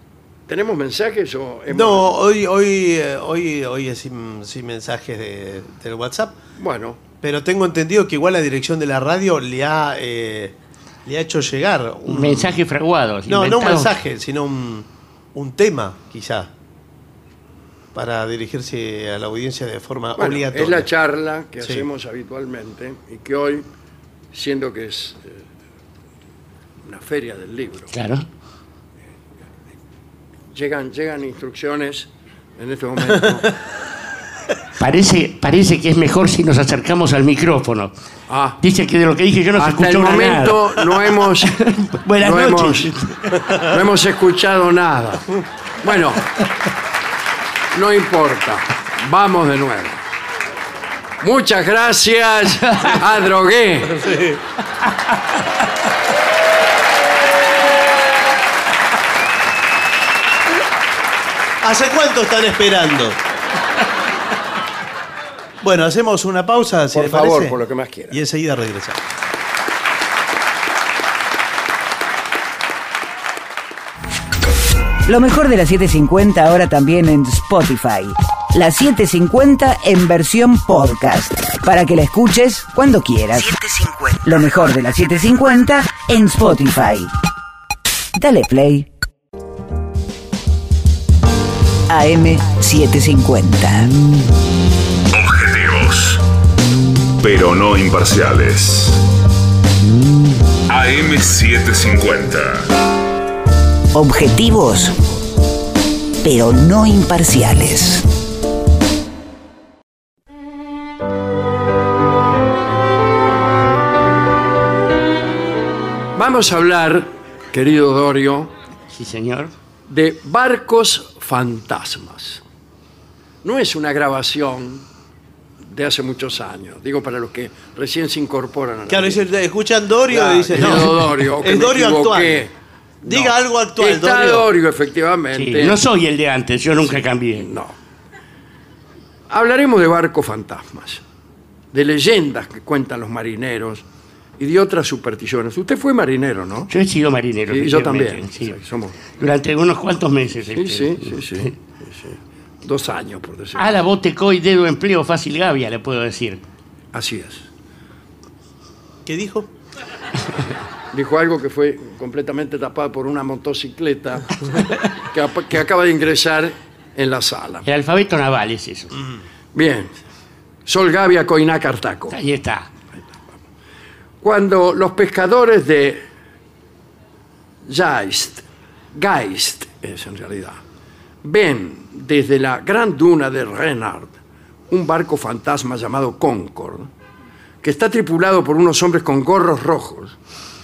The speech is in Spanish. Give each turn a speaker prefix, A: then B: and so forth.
A: ¿Tenemos mensajes o hemos-
B: No, hoy, hoy, eh, hoy, hoy es sin, sin mensajes de, del WhatsApp,
A: Bueno,
B: pero tengo entendido que igual la dirección de la radio le ha, eh, le ha hecho llegar
C: Un
B: un
C: mensaje fraguado.
B: No, no un
C: inventado.
B: mensaje, sino un, un tema, quizá, para dirigirse a la audiencia de forma
A: bueno,
B: obligatoria.
A: es la charla que
B: Sí.
A: hacemos habitualmente y que hoy, siendo que es eh, una feria del libro,
C: Claro.
A: llegan, llegan instrucciones en este momento.
C: Parece, parece que es mejor si nos acercamos al micrófono.
A: Ah,
C: Dice que de lo que dije yo no se
A: hasta el
C: escuchó una nada.
A: momento no hemos,
C: Buenas
A: no
C: noches.
A: hemos- no hemos escuchado nada. Bueno, no importa, vamos de nuevo. Muchas gracias a Drogué.
B: ¿Hace cuánto están esperando? Bueno, hacemos una pausa, si
A: Por
B: le
A: favor,
B: parece,
A: por lo que más quiera.
B: Y enseguida regresamos.
D: Lo mejor de la 750 ahora también en Spotify. La 750 en versión podcast. Para que la escuches cuando quieras. Lo mejor de la 750 en Spotify. Dale play. AM750.
E: Objetivos, pero no imparciales. AM750.
D: Objetivos, pero no imparciales.
A: Vamos a hablar, querido Dorio,
C: Sí, señor.
A: de barcos fantasmas. No es una grabación de hace muchos años. Digo, para los que recién se incorporan. A la
B: Claro,
A: vida.
B: dicen, escuchan Dorio
A: Claro,
B: y dicen, no,
A: digo Dorio, que
B: es
A: me
B: Dorio
A: equivoqué.
B: actual. Diga
A: No.
B: algo actual,
A: Está
B: Dorio.
A: Dorio, efectivamente.
C: Sí, no soy el de antes, yo nunca cambié.
A: No. Hablaremos de barcos fantasmas, de leyendas que cuentan los marineros y de otras supersticiones. Usted fue marinero, ¿no?
C: Yo he sido marinero.
A: Sí, yo
C: efectivamente,
A: también.
C: sí.
A: Sí, somos-
C: Durante unos cuantos meses.
A: Sí,
C: este.
A: sí, sí, sí, sí. Dos años, por decir.
C: A la botecoy, dedo empleo, fácil gavia, le puedo decir.
A: Así es.
B: ¿Qué dijo?
A: Dijo algo que fue completamente tapado por una motocicleta que, ap- que acaba de ingresar en la sala.
C: El alfabeto naval es eso.
B: Mm.
A: Bien. Sol Gavia Coiná Cartaco.
C: Ahí está.
A: cuando los pescadores de Geist, Geist es en realidad, ven desde la gran duna de Renard un barco fantasma llamado Concord, que está tripulado por unos hombres con gorros rojos,